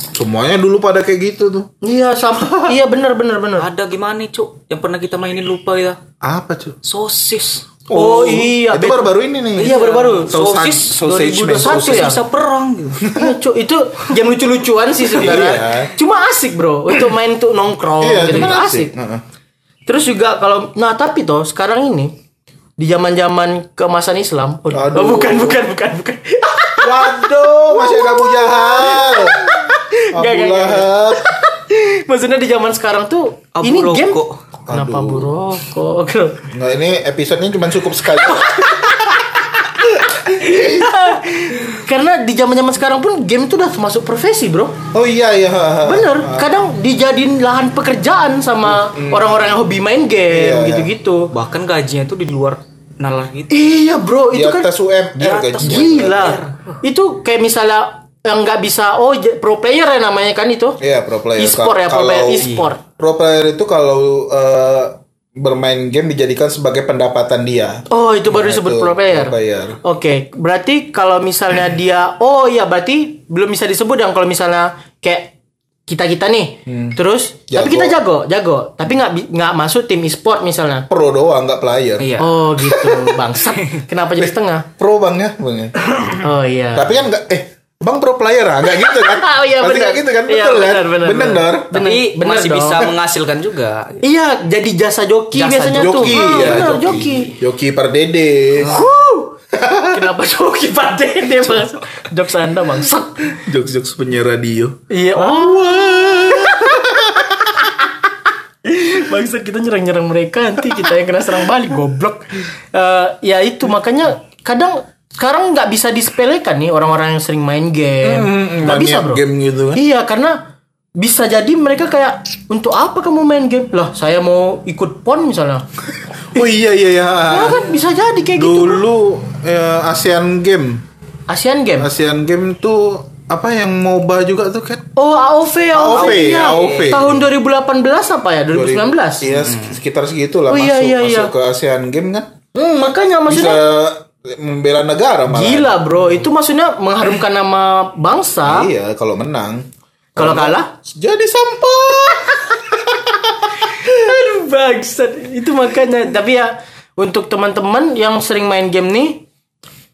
Semuanya dulu pada kayak gitu tuh. Iya sama. iya benar benar benar. Ada gimana nih, Cuk? Yang pernah kita mainin lupa ya. Apa cuy? Sosis. Oh, iya. Itu baru-baru ini nih. Iya baru-baru. Sausage- Sosis sausage man. 2021 Sosis ya. bisa perang gitu. Iya, cu, itu game lucu-lucuan sih sebenarnya. Iya. Cuma asik, Bro. Untuk main tuh nongkrong Iya, gitu, cuman asik. asik. Heeh. Terus juga kalau nah tapi toh sekarang ini di zaman-zaman keemasan Islam. Oh, Aduh. oh, bukan bukan bukan bukan. Waduh, masih ada Abu Jahal. Gak, Abu gak, gak. Lahab. Maksudnya di zaman sekarang tuh Abu ini game rokok. Kenapa Aduh. buruk? Nah, ini episodenya cuma cukup sekali. Karena di zaman-zaman sekarang pun game itu udah termasuk profesi, Bro. Oh iya iya. Bener, kadang dijadiin lahan pekerjaan sama orang-orang yang hobi main game Hmm, Iya, iya. gitu-gitu. Bahkan gajinya tuh di luar nalar gitu. Iya bro, Di itu kan Iya, atas E UMR Di atas gajinya. gila. Itu kayak misalnya yang nggak bisa, oh j- pro player ya namanya kan itu. Iya, pro player. E-sport ya, pro Kalau- player e-sport. Pro player itu kalau eh, bermain game dijadikan sebagai pendapatan dia. Oh itu baru disebut Nah, itu Hmm. pro player. pro player. Oke, berarti kalau misalnya dia, oh iya berarti belum bisa disebut yang kalau misalnya kayak kita kita nih, terus tapi Hmm. Jago. kita jago, jago, tapi nggak bi- nggak masuk tim e-sport misalnya. Pro doang nggak player. Iya. Oh gitu, bangsat. Kenapa jadi setengah? Pro bang ya, bang ya. Oh iya. Tapi kan nggak eh Bang pro player ah, nggak gitu kan? Oh iya, Pasti bener. nggak gitu kan? Iya, Betul kan? bener, bener, Bener, bener. Dor? Tapi Bener- bener masih dong. bisa menghasilkan juga. Iya, jadi jasa joki Jasa biasanya tuh. Joki, Ah, ya, benar, joki. joki. Joki per dede. Huh. Kenapa joki pada ini bang? Jokes anda bangsat. Jokes-jokes penyiar radio. Iya. Oh. bangsat kita nyerang-nyerang mereka nanti kita yang kena serang balik goblok. Eh, ya itu makanya kadang sekarang nggak bisa disepelekan nih orang-orang yang sering main game. Nggak bisa Maniak bro. Game gitu kan. Iya karena bisa jadi mereka kayak untuk apa kamu main game lah saya mau ikut pon misalnya Oh iya iya iya. Ya kan bisa jadi kayak gitu bro. Dulu eh, ASEAN Game. ASEAN Game ASEAN Game tuh apa yang MOBA juga tuh kan? Oh AOV AOV, AOV, iya. AOV. Tahun 2018 apa ya 2019 Iya, se- sekitar segitu lah Hmm. Oh, iya, masuk iya, masuk iya. ke ASEAN Game kan. hmm, Makanya Bisa maksudnya membela negara malah. Gila bro Itu maksudnya mengharumkan nama bangsa Iya, kalau menang Kalau kalah jadi sampah. Aduh bangsat Itu makanya Tapi ya Untuk teman-teman yang sering main game nih